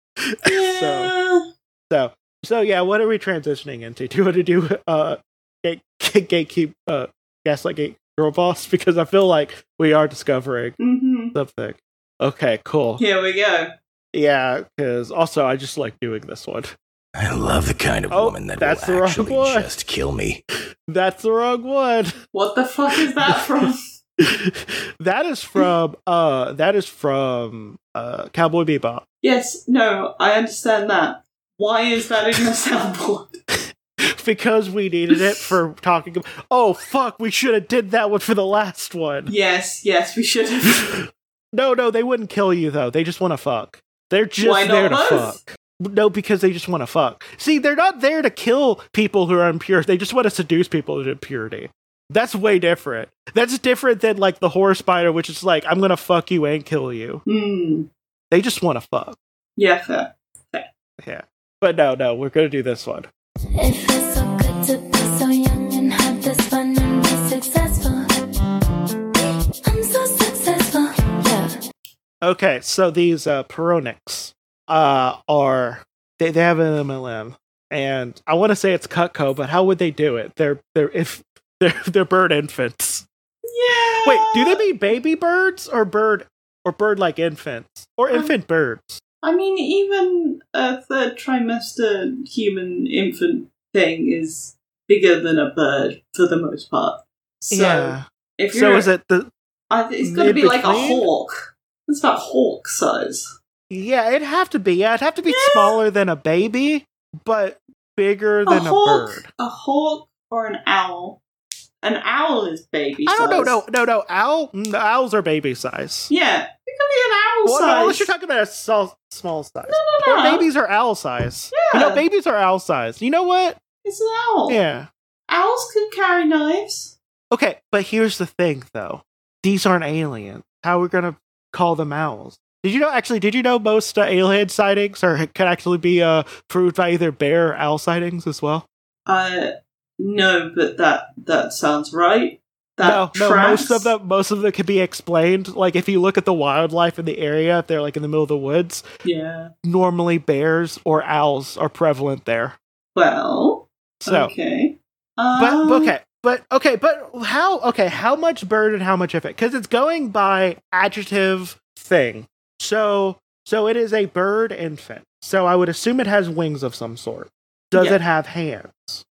so yeah. so so yeah what are we transitioning into? Do you want to do uh gate gatekeep uh gaslight gate girl boss because I feel like we are discovering hmm something. Okay, cool. Here we go. Yeah, because also I just like doing this one. I love the kind of Oh, woman that that's the will wrong actually one. just kill me. That's the wrong one. What the fuck is that from? that is from uh that is from uh Cowboy Bebop. yes, no, I understand that. Why is that in your soundboard? because we needed it for talking about Oh fuck, we should have did that one for the last one. yes, yes, we should have. No, no, they wouldn't kill you though. They just want to fuck. They're just there to both? fuck. No, because they just want to fuck. See, they're not there to kill people who are impure. They just want to seduce people to impurity. That's way different. That's different than like the horror spider, which is like, I'm gonna fuck you and kill you. Hmm. They just want to fuck. Yeah, fair. Yeah. But no, no, we're gonna do this one. It feels so good to be so young and have this fun and be successful. I'm so successful, yeah. Okay, so these uh Peronics uh are they, they have an MLM and I want to say it's Cutco, but how would they do it? They're they're if they're they're bird infants. Yeah. Wait, do they mean baby birds or bird or bird like infants or Um, infant birds? I mean, even a third trimester human infant thing is bigger than a bird for the most part. So yeah. if you're, So is it the I, it's got to be like a hawk. It's about hawk size. Yeah, it'd have to be. Yeah, it'd have to be Yeah. smaller than a baby, but bigger A than a, hawk, bird. a hawk, or an owl. An owl is baby. I don't know. No, no, no. Owl. mm, owls are baby size. Yeah, it could be an owl Well, no, size. unless you're talking about a small, small size. no, Or no. babies are owl size. Yeah, You know, babies are owl size. You know what? it's an owl. Yeah. Owls could carry knives. Okay, but here's the thing, though. These aren't aliens. How are we gonna call them owls? Did you know? Actually, did you know most uh, alien sightings are can actually be uh, proved by either bear or owl sightings as well? Uh, no, but that that sounds right. That no, no. tracks. Most of them, most of them can be explained. Like if you look at the wildlife in the area, if they're like in the middle of the woods, Yeah. normally bears or owls are prevalent there. Well. So, Okay. but Um, okay, but okay, but how? Okay, how much bird and how much of it? Because it's going by adjective thing. So, so it is a bird infant. So I would assume it has wings of some sort. Does Yeah. it have hands?